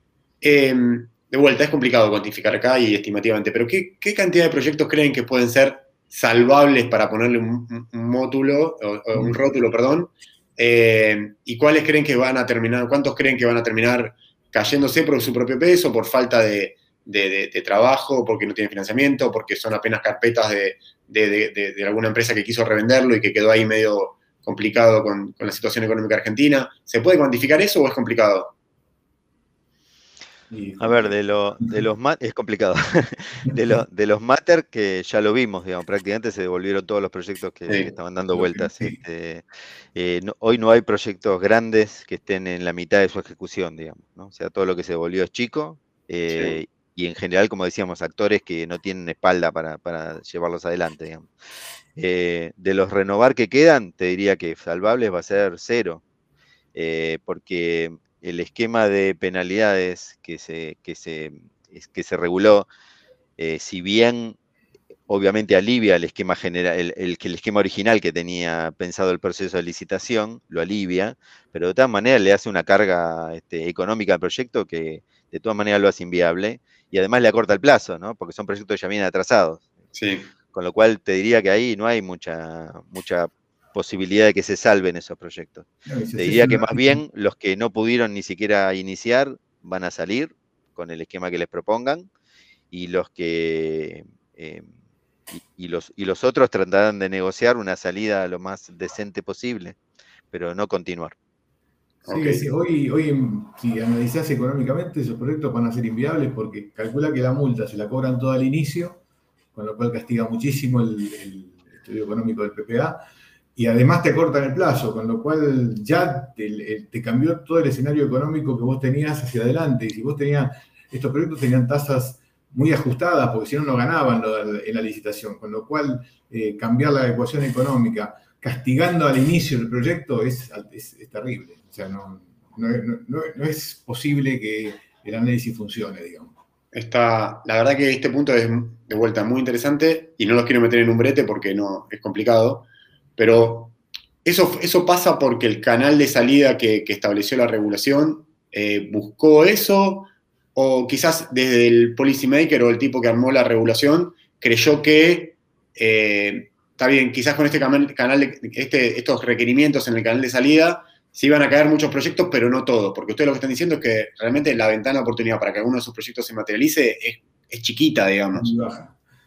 Em, de vuelta, es complicado cuantificar acá y estimativamente, pero ¿qué, cantidad de proyectos creen que pueden ser salvables para ponerle un, módulo, o, un rótulo, perdón? Eh, ¿Y cuáles creen que van a terminar, cuántos creen que van a terminar cayéndose por su propio peso, por falta de, de, trabajo, porque no tienen financiamiento, porque son apenas carpetas de, alguna empresa que quiso revenderlo y que quedó ahí medio complicado con, la situación económica argentina. ¿Se puede cuantificar eso o es complicado? A ver, de, lo, de los es complicado. De, de los matter que ya lo vimos, digamos, prácticamente se devolvieron todos los proyectos que, estaban dando vueltas. Este, eh, hoy no hay proyectos grandes que estén en la mitad de su ejecución, digamos. O sea, todo lo que se devolvió es chico eh, y en general, como decíamos, actores que no tienen espalda para, llevarlos adelante, digamos. Eh, de los renovar que quedan, te diría que salvables va a ser cero, porque el esquema de penalidades que se, que se, que se reguló, eh, si bien obviamente alivia el esquema general, el, el, el, esquema original que tenía pensado el proceso de licitación, lo alivia, pero de todas maneras le hace una carga este, económica al proyecto que de todas maneras lo hace inviable y además le acorta el plazo, ¿no? Porque son proyectos que ya vienen atrasados. Sí. Con lo cual te diría que ahí no hay mucha, mucha posibilidad de que se salven esos proyectos. te diría que más bien los que no pudieron ni siquiera iniciar van a salir con el esquema que les propongan y los que eh, y, los, y los otros tratarán de negociar una salida lo más decente posible, pero no continuar. Sí, hoy, hoy, si analizás económicamente, esos proyectos van a ser inviables porque calcula que la multa se la cobran todo al inicio, con lo cual castiga muchísimo el, estudio económico del PPA, y además te cortan el plazo, con lo cual ya te, cambió todo el escenario económico que vos tenías hacia adelante. Y si vos tenías, estos proyectos tenían tasas muy ajustadas, porque si no, no ganaban en la licitación, con lo cual eh, cambiar la ecuación económica castigando al inicio del proyecto es, es terrible. O sea, no, es posible que el análisis funcione, digamos. Está, la verdad que este punto es de vuelta muy interesante y no los quiero meter en un brete porque no es complicado, pero eso, eso pasa porque el canal de salida que, estableció la regulación eh, buscó eso o quizás desde el policymaker o el tipo que armó la regulación creyó que eh, está bien, quizás con este canal, canal este, estos requerimientos en el canal de salida sí van a caer muchos proyectos, pero no todos, porque ustedes lo que están diciendo es que realmente la ventana de oportunidad para que alguno de esos proyectos se materialice es, chiquita, digamos.